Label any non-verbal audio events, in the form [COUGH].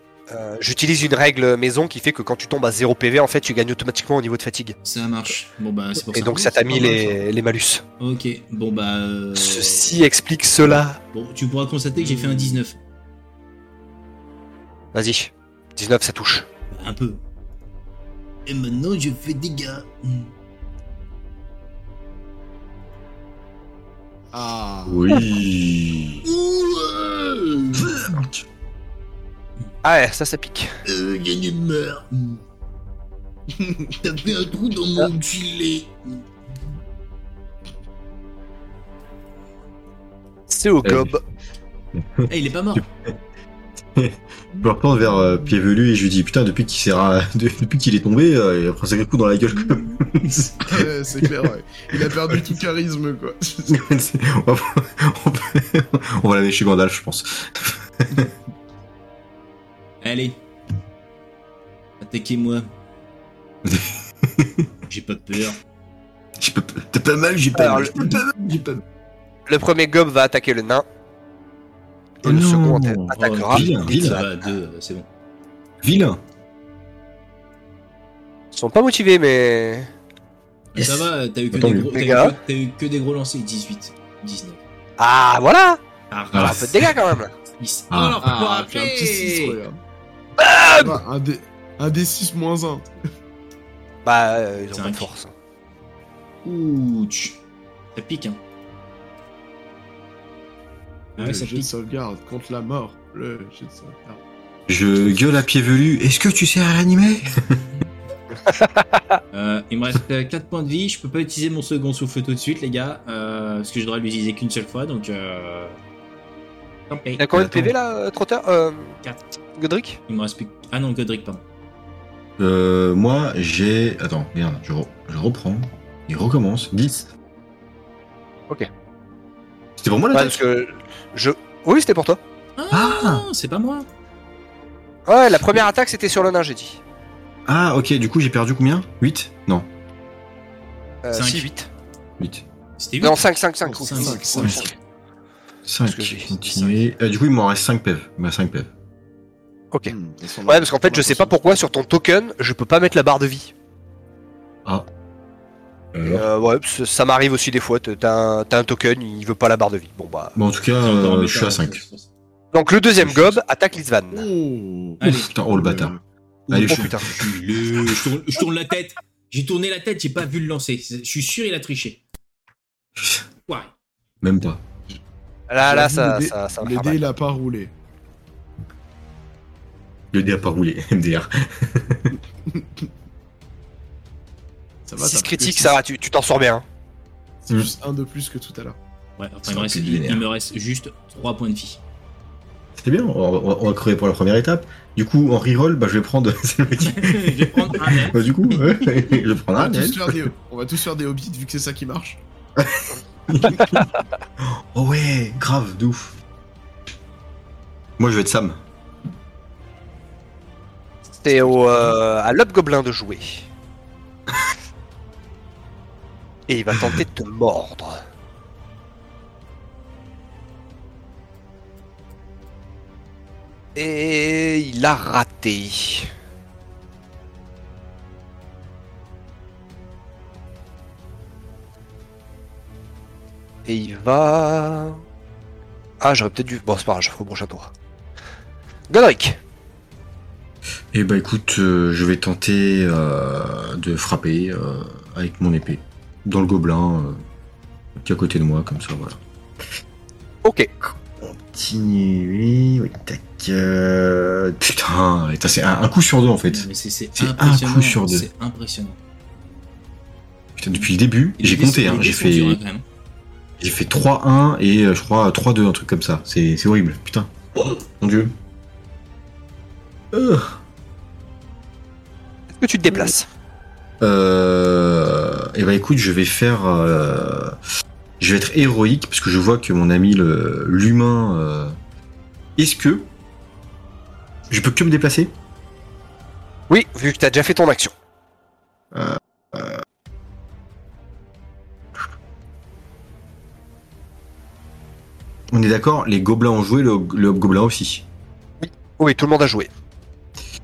euh, j'utilise une règle maison qui fait que quand tu tombes à 0 PV, en fait, tu gagnes automatiquement au niveau de fatigue. Ça marche. Bon bah, c'est pour Et ça. donc ça t'a c'est mis pas mal, les, les malus. Ok. Bon bah. euh, Ceci explique cela. Bon, tu pourras constater que j'ai fait un 19. Vas-y. 19, ça touche. Un [LAUGHS] peu. Et maintenant, je fais des gars. Ah. Oui. Ouah Ah ouais, ça, ça pique. Euh, y a des meurs. T'as fait un trou dans mon gilet. C'est au Euh, globe. Eh, il est pas mort. Je me retourne vers euh, Pievelu et je lui dis putain depuis qu'il s'est ra- [LAUGHS] de- depuis qu'il est tombé, euh, il a pris un coup dans la gueule. quand même. [LAUGHS] Ouais, c'est clair, ouais. Il a perdu tout charisme, quoi. [LAUGHS] C'est- on, va... [LAUGHS] on peut- on va l'amener chez Gandalf, je pense. Allez. [LAUGHS] Attaquez-moi. J'ai pas peur. J'ai pas- T'as pas mal, j'ai pas Alors, mal. j'ai pas mal, j'ai pas mal. Le premier gob va attaquer le nain. Et Oh le non. second Oh, atta- attaquera. vilain, les vilain. Ça nains. va, deux, euh, c'est bon. Vilain. Ils sont pas motivés, mais. Mais Ah, Ça va, t'as eu, que Attends, des mais gros- t'as eu Pega. que- t'as eu que des gros lancers. 18, 19. Ah voilà Ah, Ah. Un peu de dégâts quand même. six. Ah. Alors, faut pas puis un petit 6, appeler. regarde. Ah, un, D... un D6 moins 1. Bah, euh, ils ont Cinq. pas de force. Ouch. Ça pique, hein. Ah Euh, ouais, le ça jet de pique. sauvegarde contre la mort. Le jet de sauvegarde. Je gueule à Pievelu. Est-ce que tu sais à réanimer Euh, il me reste 4 points de vie, je peux pas utiliser mon second souffle tout de suite les gars, euh, parce que je devrais l'utiliser qu'une seule fois donc... Euh... Tant pis. Il a combien de Attends. PV là, euh, Trotteur euh, Quatre. Godric Il me reste plus... que- Ah non, Godric, pardon. Euh, moi, j'ai. Attends, merde, je, re- je reprends. Il recommence. 10. Ok. C'était pour moi Ouais, la Parce que je. Oui, c'était pour toi. Ah, Ah C'est pas moi Ouais, la première attaque c'était sur le nain, j'ai dit. Ah, ok, du coup, j'ai perdu combien 8 Non, Euh, Cinq. 6, 8. 8. C'était lui Non, 5, 5, 5. Cinq, cinq, cinq. 5. que j'ai- Continuer. Euh, du coup, il m'en reste Bah, 5 PEV. Il m'a 5 PEV. Ok. Hmm. Ouais, parce qu'en fait, je sais pas pourquoi sur ton token, je peux pas mettre la barre de vie. Euh, ouais, parce que ça m'arrive aussi des fois. t'as- T'as un, t'as un token, il veut pas la barre de vie. Bon bah. Bon, en tout C'est cas, encore euh, embêtant, je suis à hein, 5. c'est- c'est- Donc le deuxième Je suis- gob attaque Lisvan. Oh. Allez. Putain, oh le bâtard. Allez, Oh [LAUGHS] je- putain. Je suis le- je tourne, je tourne la tête J'ai tourné la tête, j'ai pas vu le lancer. Je suis sûr il a triché. Ouais. Même pas. Là, là, ça, Le dé- ça, ça va Euh, Le faire dé, mal. il a pas roulé. [LAUGHS] Le dé a pas roulé, MDR. Ça 6 va, t'as plus que critiques, six. ça va, tu tu t'en sors bien. hein. C'est Mm. juste un de plus que tout à l'heure. Ouais, enfin, Ça il, me aurait reste, pu il- il devenir. me reste juste 3 points de vie. C'est bien, on va, on va- on va crever pour la première étape. Du coup, en reroll, bah, je vais prendre. [LAUGHS] c'est le mec qui- [LAUGHS] je vais prendre [LAUGHS] un net. bah, du coup, ouais, je prends On va, un. tous elle. faire [LAUGHS] des... on va tous faire des hobbits vu que c'est ça qui marche. Oh ouais, grave, de ouf. Moi, je vais être Sam. C'est au, euh, à l'Hobgoblin de jouer. Et il va tenter de te mordre. Et il a raté. Et il va... Ah, j'aurais peut-être dû... Bon, c'est pas grave, je ferai au prochain tour. Godric Eh bah, écoute, euh, je vais tenter euh, de frapper euh, avec mon épée dans le gobelin euh, qui est à côté de moi, comme ça, voilà. Ok. Continue, oui, tac. euh, Putain, et t'as- c'est un, un coup sur deux en fait. Non, mais c'est- c'est C'est un impressionnant. coup sur deux. C'est impressionnant. Putain, depuis le début, Et j'ai les dés compté, sont- hein, les j'ai dés sont durs, fait, hein, quand même. j'ai fait 3-1 et euh, je crois 3-2, un truc comme ça. C'est c'est horrible, putain. Oh, mon dieu. Euh, Est-ce que tu te déplaces Euh, et bah écoute, je vais faire. euh, je vais être héroïque parce que je vois que mon ami le- l'humain. euh, Est-ce que. Je peux que me déplacer Oui, vu que t'as déjà fait ton action. On est d'accord, les gobelins ont joué, le, le hobgoblin aussi. Oui, tout le monde a joué.